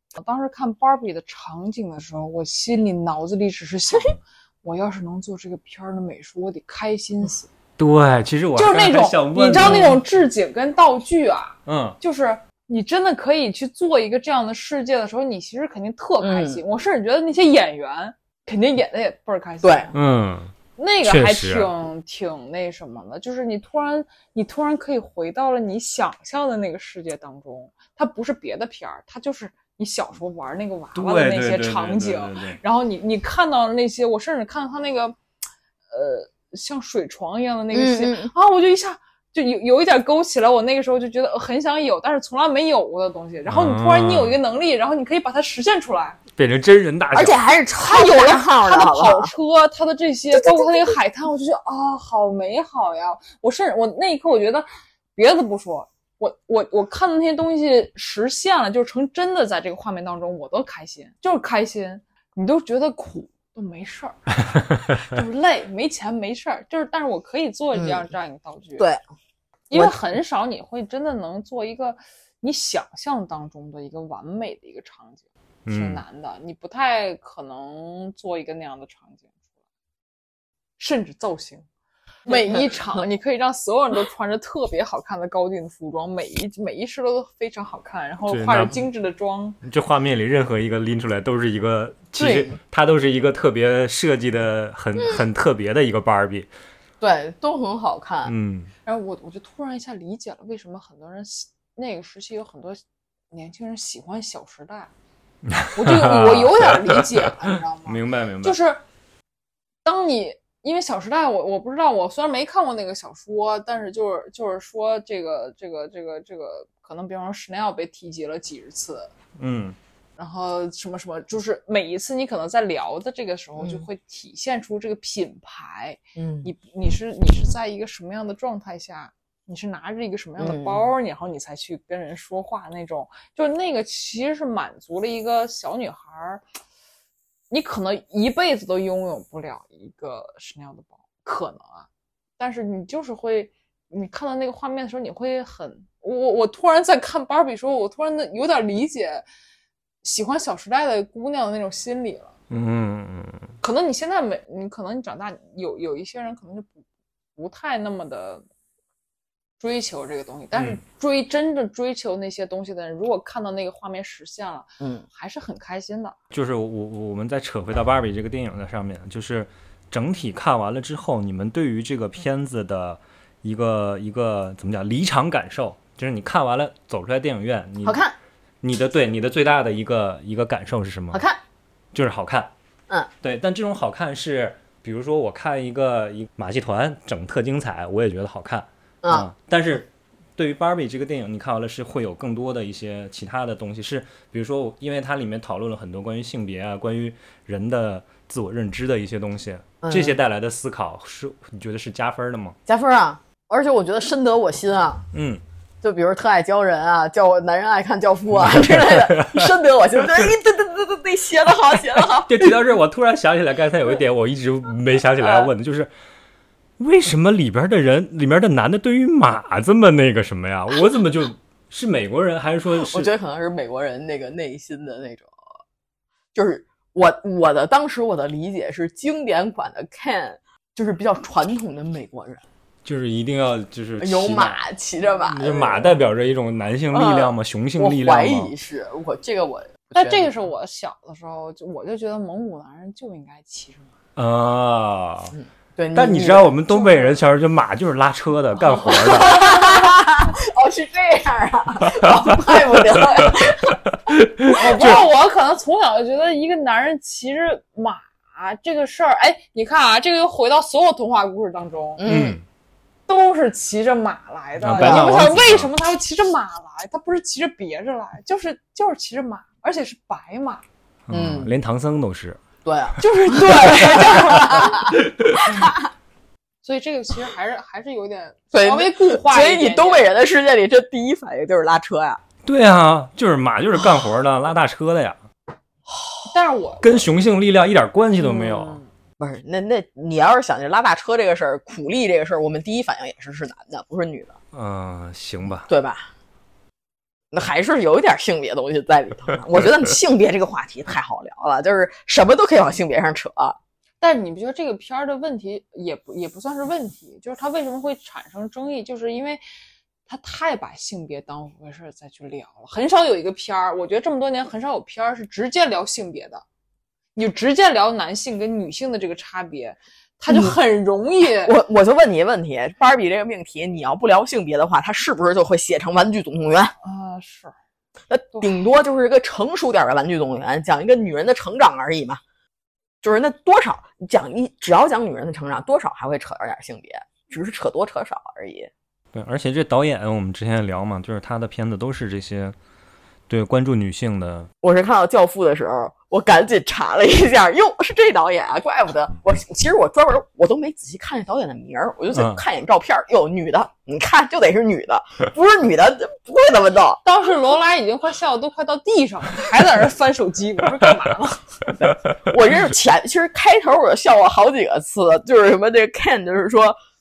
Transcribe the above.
我当时看芭比的场景的时候，我心里脑子里只 是想，我要是能做这个片儿的美术，我得开心死。对，其实嗯我就是那刚才想种，问你知道呢那种，置景跟道具啊，嗯就是你真的可以去做一个这样的世界的时候，你其实肯定特嗯开心。我甚至觉得那些演员肯定演的也倍儿开心。啊对，嗯，那个确还实挺挺那什么的，就是你突然你突然可以回到了你想象的那个世界当中，它不是别的片儿，它就是你小时候玩那个娃对娃的那对些对场对景，对对对然后你你看到了那些，我甚至看到他那个，呃，像水床一样的那个戏、嗯嗯啊，我就一下就有有一点勾起了我那个时候就觉得呃很想有，但是从来没有过的东西。然后你突然你有啊一个能力，然后你可以把它实现出来。变成真人大小， 而且还是超他有了大号他的好不好跑车，他的这些，包括他那个海滩，我就觉得啊、好美好呀！我甚至我那一刻，我觉得别的不说，我我我看到那些东西实现了，就是成真的在这个画面当中，我都开心，就是开心，你都觉得苦。都没事儿，就是累，没钱没事儿，就是，但是我可以做这样、这样一个道具，嗯对，因为我很少你会真的能做一个你想象当中的一个完美的一个场景，是嗯难的，你不太可能做一个那样的场景出来，甚至造型。每一场，你可以让所有人都穿着特别好看的高定服装，每一每一式都非常好看，然后对化着那精致的妆，这画面里任何一个拎出来都是一个，其实对嗯它都是一个特别设计的很很特别的一个 Barbie，对，都很好啊看。嗯然后我我就突然一下理解了为什么很多人喜那个时期有很多年轻人喜欢《小时 代》，我就有我有点理解了，你知道吗？明白明白，就是当你因为《小时代》我，我不知道，我虽然没看过那个小说，但是就是就是说这个这个这个这个，可能比方说史奈奥被提及了几十次，嗯然后什么什么，就是每一次你可能在聊的这个时候，就嗯会体现出这个品牌，嗯，你你是你是在一个什么样的状态下，你是拿着一个什么样的包，然后你才去跟人说话那种，就是那个其实是满足了一个小女孩儿，你可能一辈子都拥有不了一个什么样的包，可能啊，但是你就是会，你看到那个画面的时候，你会很，我我我突然在看芭比时候，我突然的有点理解喜欢《小时代》的姑娘的那种心理了。嗯嗯嗯可能你现在没，你可能你长大有有一些人可能就不不太那么的追求这个东西，但是嗯追、真正追求那些东西的人，如果看到那个画面实现了，嗯，还是很开心的。就是我我我们再扯回到《芭比》这个电影的上面，就是整体看完了之后，你们对于这个片子的一个一个怎么讲离场感受，就是你看完了走出来电影院，你好，看，你的对你的最大的一个一个感受是什么？好，看。就是好看。嗯，对，但这种好看是，比如说我看一个一马戏团整特精彩，我也觉得好看。嗯，啊，但是对于《芭比》这个电影，你看完了是会有更多的一些其他的东西，是比如说，因为它里面讨论了很多关于性别啊、关于人的自我认知的一些东西，嗯这些带来的思考是你觉得是加分的吗？加分啊！而且我觉得深得我心啊。嗯，就 比如特爱教人啊，教我男人爱看教父啊之类的，深得我心。对，对对对对对对，写的好，写的好。 就提到这儿，我突然想起来，刚才有一点我一直没想起来要问嗯的，就是为什么里边的人，里面的男的对于马这么那个什么呀？我怎么就是美国人，还是说我觉是得可 能是美国人那个内心的那种，就是我我的当时我的理解是，经典款的 Ken 就是比较传统的美国人，就是一定要就是有骑？马骑着马，就马代表着一种男性力量吗？雄性我力量怀吗？疑是我这个我，但这个是我小的时候，就我就觉得蒙古男人就应该骑着马。啊！嗯对，但你知 道我们东北人小时候就马就是拉车的，干活的。哦是这样啊， 我怪不得呀，我不知道，我可能从小就觉得一个男人骑着马这个事儿，哎，你看啊，这个又回到所有童话故事当中， 嗯，都是骑着马来的。啊白马你们王想子为什么他会骑着马来？他不是骑着别着来，就是就是骑着马，而且是白马。嗯连唐僧都是。对 啊，就是对。所以这个其实还是还是有点对稍微固化所一以点点。你东北人的世界里，这第一反应就是拉车呀，对啊，就是马就是干活的，拉大车的呀，但是我跟雄性力量一点关系都没啊有。嗯不是？那那你要是想起拉大车这个事儿，苦力这个事儿，我们第一反应也是是男的，不是女的。嗯、行吧，对吧？那还是有一点性别东西在里头的。我觉得性别这个话题太好聊了，就是什么都可以往性别上扯。但是你不觉得这个片儿的问题也不也不算是问题，就是它为什么会产生争议，就是因为它太把性别当回事儿再去聊了。很少有一个片儿，我觉得这么多年很少有片儿是直接聊性别的，你就直接聊男性跟女性的这个差别，它就很容易。嗯我我就问你一个问题：芭比这个命题，你要不聊性别的话，它是不是就会写成《玩具总动员》？啊、是。那顶多就是一个成熟点的《玩具总动员》，讲一个女人的成长而已嘛。就是那多少讲一，只要讲女人的成长，多少还会扯到点性别，只是扯多扯少而已。对，而且这导演我们之前也聊嘛，就是他的片子都是这些，对关注女性的，我是看到《教父》的时候，我赶紧查了一下，哟，是这导演啊，怪不得我其实我专门我都没仔细看这导演的名儿，我就想嗯看一眼照片儿，哟，女的，你看就得是女的，不是女的不会那么弄。当时罗拉已经快笑得都快到地上了，还在那儿翻手机，我说干嘛呢？ 我这是前，其实开头我笑过好几个次，就是什么这个 Ken 就是说